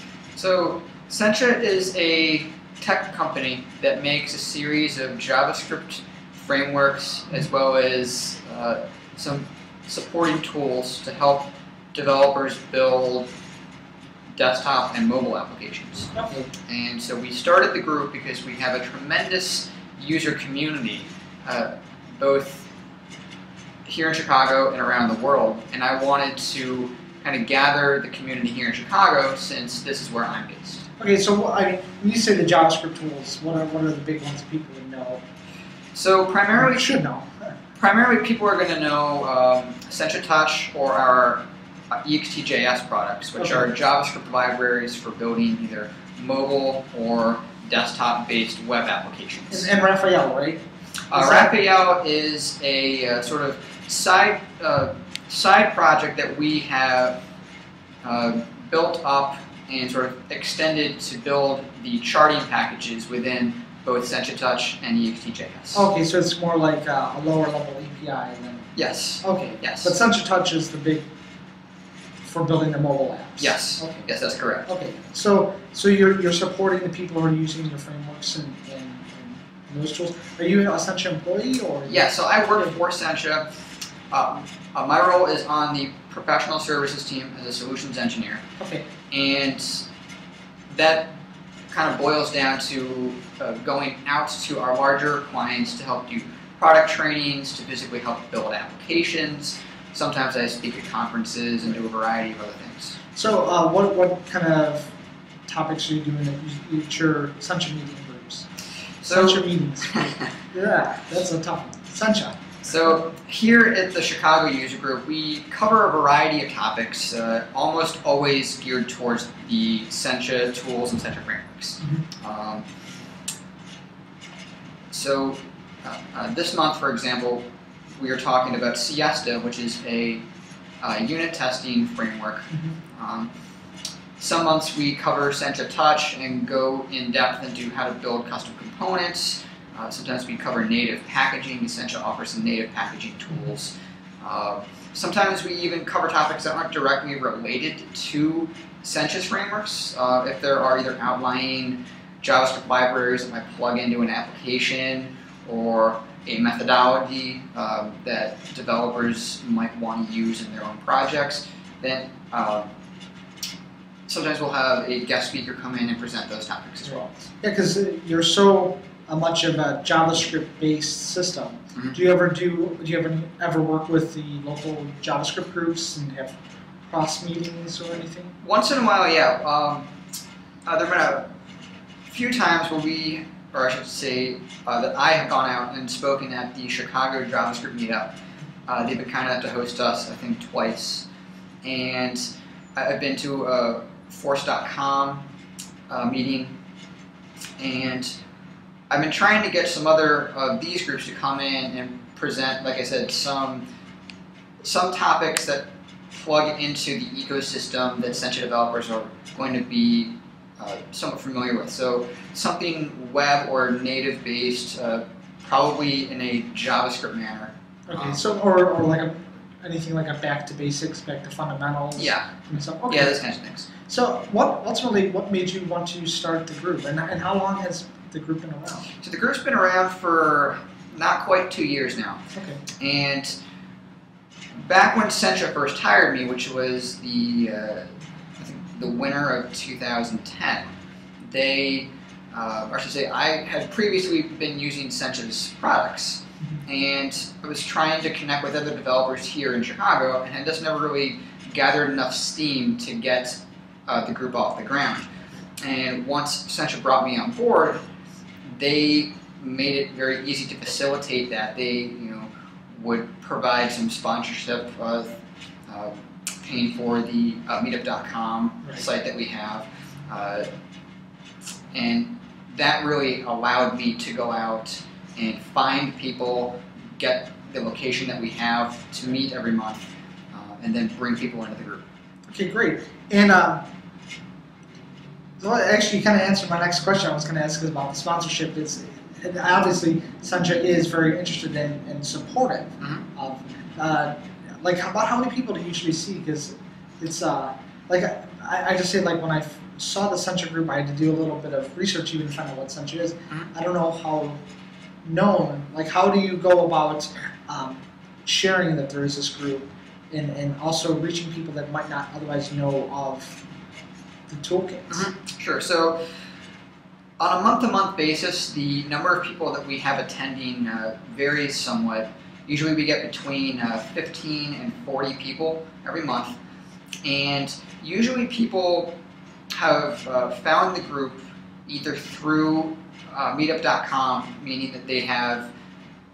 So Sencha is a tech company that makes a series of JavaScript frameworks as well as uh, some supporting tools to help developers build desktop and mobile applications. Okay. And so we started the group because we have a tremendous user community, uh, both here in Chicago and around the world. And I wanted to kind of gather the community here in Chicago since this is where I'm based. Okay, so I you say the JavaScript tools, what are, what are the big ones people would know? So primarily, should know. primarily people are going to know um, Touch or our uh, EXTJS products, which Okay. are JavaScript libraries for building either mobile or desktop-based web applications. And, and Raphael, right? Uh, Is Raphael is a uh, sort of side uh, side project that we have uh, built up and sort of extended to build the charting packages within both Sencha Touch and EXTJS. Okay, so it's more like uh, a lower level API than. Yes. Okay. Yes. But Sencha Touch is the big for building the mobile apps. Yes. Okay. Yes, that's correct. Okay. So so you're you're supporting the people who are using your frameworks and, and, and those tools. Are you an Sencha employee or? Yeah, so I work for Sencha. Um, uh, my role is on the professional services team as a solutions engineer. Okay. and that kind of boils down to uh, going out to our larger clients to help do product trainings, to physically help build applications. Sometimes I speak at conferences and do a variety of other things. So uh, what what kind of topics are you doing at your Sencha meeting groups? So, Sencha meetings. yeah, that's a tough one. Sencha. so here at the Chicago User Group, we cover a variety of topics, uh, almost always geared towards the Sencha tools and Sencha frameworks. Um, so uh, uh, this month, for example, we are talking about Siesta, which is a uh, unit testing framework. Mhm. Um, some months we cover Sencha Touch and go in depth into how to build custom components. Uh, sometimes we cover native packaging. Sencha offers some native packaging tools. Uh, sometimes we even cover topics that aren't directly related to Sencha's frameworks. Uh, if there are either outlying JavaScript libraries that might plug into an application or a methodology um, that developers might want to use in their own projects, then uh, sometimes we'll have a guest speaker come in and present those topics as well. Yeah, because you're so uh, much of a JavaScript-based system. Mhm. Do you ever do? Do you ever ever work with the local JavaScript groups and have cross meetings or anything? Once in a while, yeah. Um, uh, there have been a few times where we, or I should say, uh, that I have gone out and spoken at the Chicago JavaScript meetup. Uh, they've been kind enough to host us, I think, twice. And I've been to a Force.com uh, meeting, and I've been trying to get some other of these groups to come in and present, like I said, some some topics that plug into the ecosystem that Sencha developers are going to be uh, somewhat familiar with. So something web or native based, uh, probably in a JavaScript manner. Okay, Um, so or, or like a anything like a back to basics, back to fundamentals. Yeah, Okay. yeah, those kinds of things. So what ultimately what made you want to start the group, and and how long has the group been around? So the group's been around for not quite two years now. Okay. And back when Sencha first hired me, which was the uh, the winter of 2010, they, uh, or I should say, I had previously been using Sencha's products, and I was trying to connect with other developers here in Chicago, and had just never really gathered enough steam to get uh, the group off the ground. And once Sencha brought me on board, they made it very easy to facilitate that. They, you know, would provide some sponsorship of uh, paying for the uh, meetup.com Right. site that we have. Uh, and that really allowed me to go out and find people, get the location that we have to meet every month, uh, and then bring people into the group. Okay, great. And uh, Well, actually, you kind of answered my next question. I was going to ask about the sponsorship. It's and obviously Sencha is very interested in and supportive Mhm. of. Uh, like, about how many people do you usually see? Because it's uh, like I, I just say like when I saw the Sencha group, I had to do a little bit of research even to find out what Sencha is. Mhm. I don't know how known. Like, how do you go about um, sharing that there is this group, and and also reaching people that might not otherwise know of the toolkits? Mhm. Sure. So, on a month-to-month basis, the number of people that we have attending uh, varies somewhat. Usually, we get between uh, 15 and 40 people every month, and usually people have uh, found the group either through uh, Meetup.com, meaning that they have